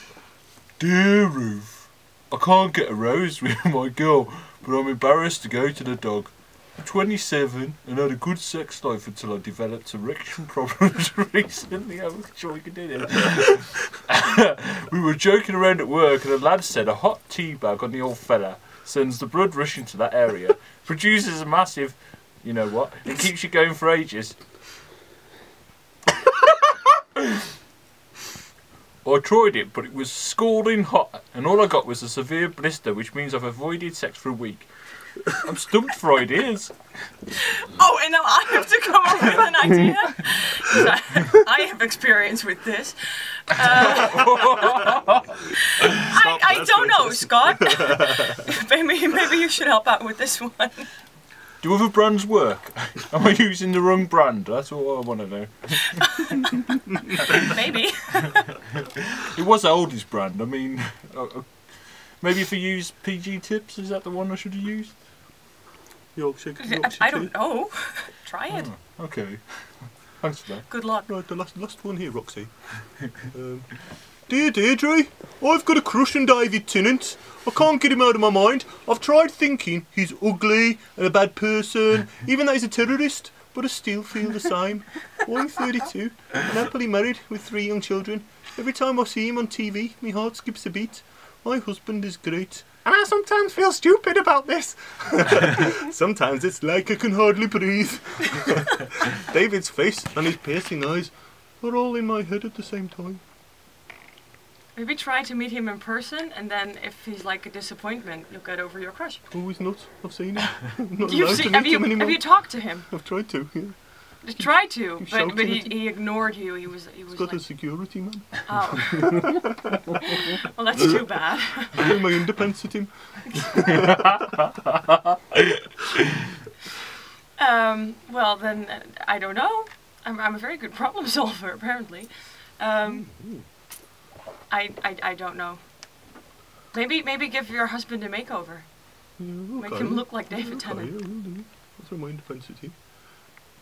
Dear Ruth, I can't get a rose with my girl, but I'm embarrassed to go to the dog. I'm 27 and had a good sex life until I developed erection problems recently. I'm sure we can do this. we were joking around at work and a lad said a hot tea bag on the old fella sends the blood rushing to that area, produces a massive, you know what, and keeps you going for ages. I tried it, but it was scalding hot, and all I got was a severe blister, which means I've avoided sex for a week. I'm stumped for ideas. Oh, and now I have to come up with an idea. I, I have experience with this. Uh, I, I don't know, Scott. maybe maybe you should help out with this one. Do other brands work? Am I using the wrong brand? That's all I want to know. Maybe. It was the oldest brand. I mean, uh, uh, maybe if I use PG Tips, is that the one I should have used? Yorkshire, I, Yorkshire I tea. don't know. Try it. Okay. Thanks for that. Good luck. Right, the last, last one here, Roxy. Um, Dear Deirdre, I've got a crush on David Tennant. I can't get him out of my mind. I've tried thinking he's ugly and a bad person, even though he's a terrorist, but I still feel the same. I'm 32 and happily married with three young children. Every time I see him on TV, my heart skips a beat. My husband is great. And I sometimes feel stupid about this. sometimes it's like I can hardly breathe. David's face and his piercing eyes are all in my head at the same time. Maybe try to meet him in person, and then if he's like a disappointment, you'll get over your crush. Oh, he's not. I've seen him. I'm not You've allowed seen, to have meet you him anymore. have you talked to him? I've tried to. Yeah. Try to, You but but he, he ignored you. He was he He's was got like, a security man. oh. well, that's too bad. I my him. Um, well, then I don't know. I'm, I'm a very good problem solver, apparently. Um, I, I, I don't know. Maybe maybe give your husband a makeover. Yeah, Make him look like David okay, Tennant. yeah, will do. I'll my at him.